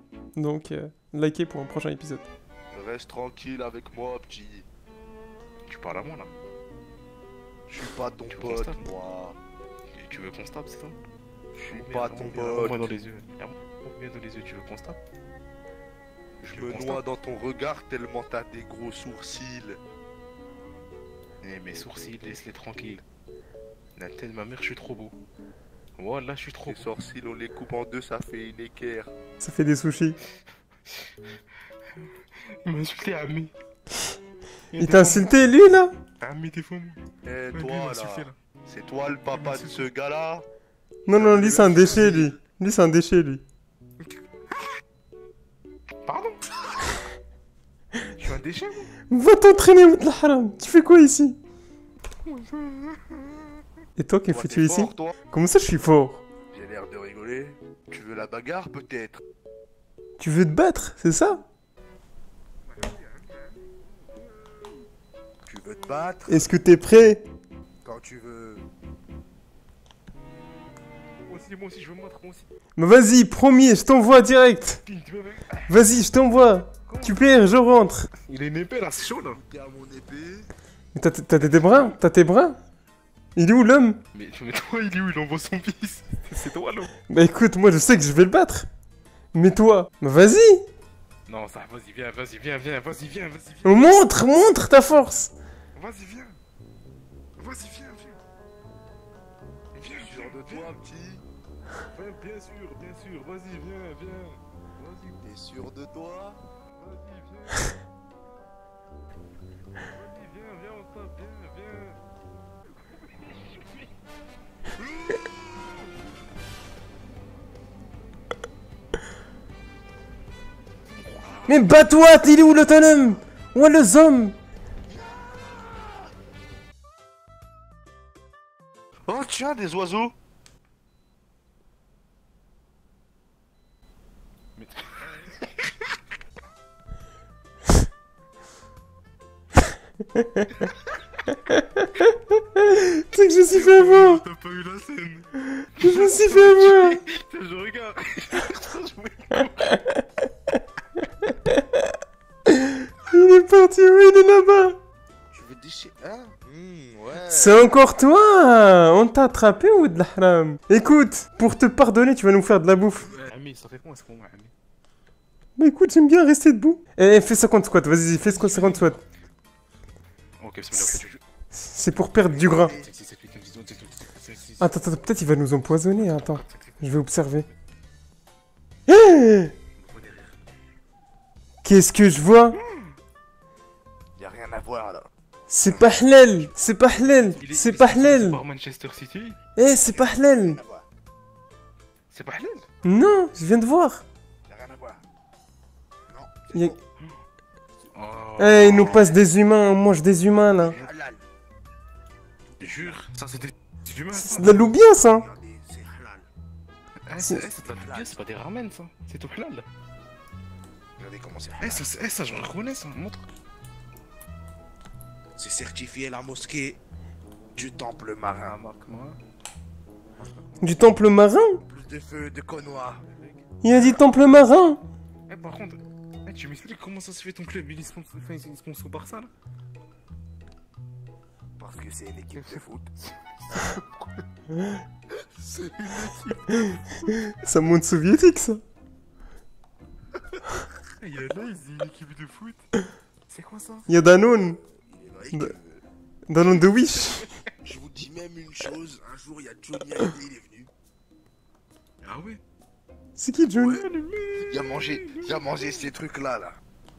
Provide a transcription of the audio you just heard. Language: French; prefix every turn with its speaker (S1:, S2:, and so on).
S1: Donc, euh, likez pour un prochain épisode.
S2: Reste tranquille avec moi, petit.
S3: Tu parles à moi là
S2: Je suis pas ton
S3: Tu
S2: pote, moi.
S3: Et Tu veux qu'on se tape, c'est ça?
S2: Je suis pas ton pote.
S3: Moi dans les yeux. Moi dans les yeux, tu se tape
S2: Je
S3: Tu
S2: me noie dans ton regard tellement t'as des gros sourcils.
S3: Eh, mes sourcils, laisse-les tranquilles. La tête de ma mère, je suis trop beau. Voilà, je suis trop
S2: Tes sourcils, on les coupe en deux, ça fait une équerre.
S1: Ça fait des sushis.
S3: Il m'a insulté, Ami.
S1: Il t'a insulté, lui, là?
S3: Ami, t'es fou.
S2: Eh, toi, là,
S3: là.
S2: c'est toi le papa de ce gars-là?
S1: Non, non, lui, c'est un déchet, lui. Lui, c'est un déchet, lui.
S3: Déchet,
S1: Va t'entraîner, haram. Tu fais quoi ici Et toi, que
S2: Toi,
S1: fais-tu
S2: t'es
S1: ici
S2: fort, toi
S1: Comment ça, je suis fort
S2: J'ai l'air de rigoler. Tu veux la bagarre, peut-être
S1: Tu veux te battre, c'est ça
S2: Tu veux te battre
S1: Est-ce que t'es prêt
S2: quand tu veux.
S3: Moi aussi, moi aussi, je veux me battre, moi aussi.
S1: Bah vas-y, premier, je t'envoie direct. Vas-y, je t'envoie. Tu perds, je rentre.
S3: Il a une épée là, c'est chaud là.
S2: T'es mon épée
S1: Mais T'as t'as des bras T'as tes bras Il est où l'homme?
S3: Mais, mais toi, il est où? Il envoie son fils. C'est toi, là.
S1: Bah écoute, moi je sais que je vais le battre. Mais toi, bah vas-y
S3: Non, ça, vas-y, viens, vas-y, viens, viens, vas-y, viens, vas-y, viens.
S1: Montre, montre ta force
S3: Vas-y, viens. Vas-y, viens, viens.
S2: De toi, petit
S3: bien sûr, bien sûr. Vas-y, viens, viens. Vas-y,
S2: T'es sûr de toi?
S3: Vas-y, viens. Vas-y, viens, viens, on tape, viens, viens.
S1: Mais bats-toi, il est où l'autonome Où est le zombie
S2: Des oiseaux
S3: Mais
S1: Tu sais que je me suis fait avoir
S3: T'as pas eu la scène.
S1: Je me suis fait avoir
S3: Je regarde.
S1: Il est parti, oui, il est là-bas
S2: Tu veux déchirer Hein Hmm, ouais.
S1: C'est encore toi On t'a attrapé ou de la haram Écoute, pour te pardonner, tu vas nous faire de la bouffe. Bah écoute, j'aime bien rester debout. Eh, fais 50 squats, vas-y, fais 50 squats. C'est pour perdre du gras.
S3: 6, 7, 8, 9, 10, 11, 12, 13, 14, 15, 16, 17,
S1: Attends, attends, peut-être il va nous empoisonner, attends. Je vais observer. Eh Qu'est-ce que je vois
S2: Y'a rien à voir là.
S1: C'est pas halal C'est pas halal C'est pas halal
S3: Manchester City
S1: Eh, c'est pas halal.
S3: C'est pas halal
S1: Non, je viens de voir.
S2: Y'a rien à voir. Non.
S3: Oh.
S1: Eh, il nous passe des humains, on mange des humains là.
S3: Jure, ça c'est des ça.
S1: C'est de la loubia ça
S2: Regardez, c'est halal.
S3: Eh, c'est eh, c'est de la loubia, c'est pas des ramen ça. C'est tout halal.
S2: Regardez comment c'est
S3: Eh, c'est- eh, ça je reconnais ça, montre.
S2: C'est certifié la mosquée du temple marin.
S3: Marque-moi.
S1: Du temple marin?
S2: Plus de feu de connois.
S1: Il a dit temple marin?
S3: Eh, par contre, eh, tu m'expliques comment ça se fait ton club Il est sponsor, enfin, il est sponsor par ça là?
S2: Parce que c'est une équipe de foot. c'est
S1: Ça monte soviétique ça
S3: Eh, il y a là, il une équipe de foot. C'est quoi ça?
S1: Il y a Danone
S2: une
S1: De- Danone de Wish
S2: Je vous dis même une chose, un jour il y a Johnny Hallyday, il est venu.
S3: Ah ouais
S1: C'est qui Johnny
S2: Il a mangé, il a mangé ces trucs là là.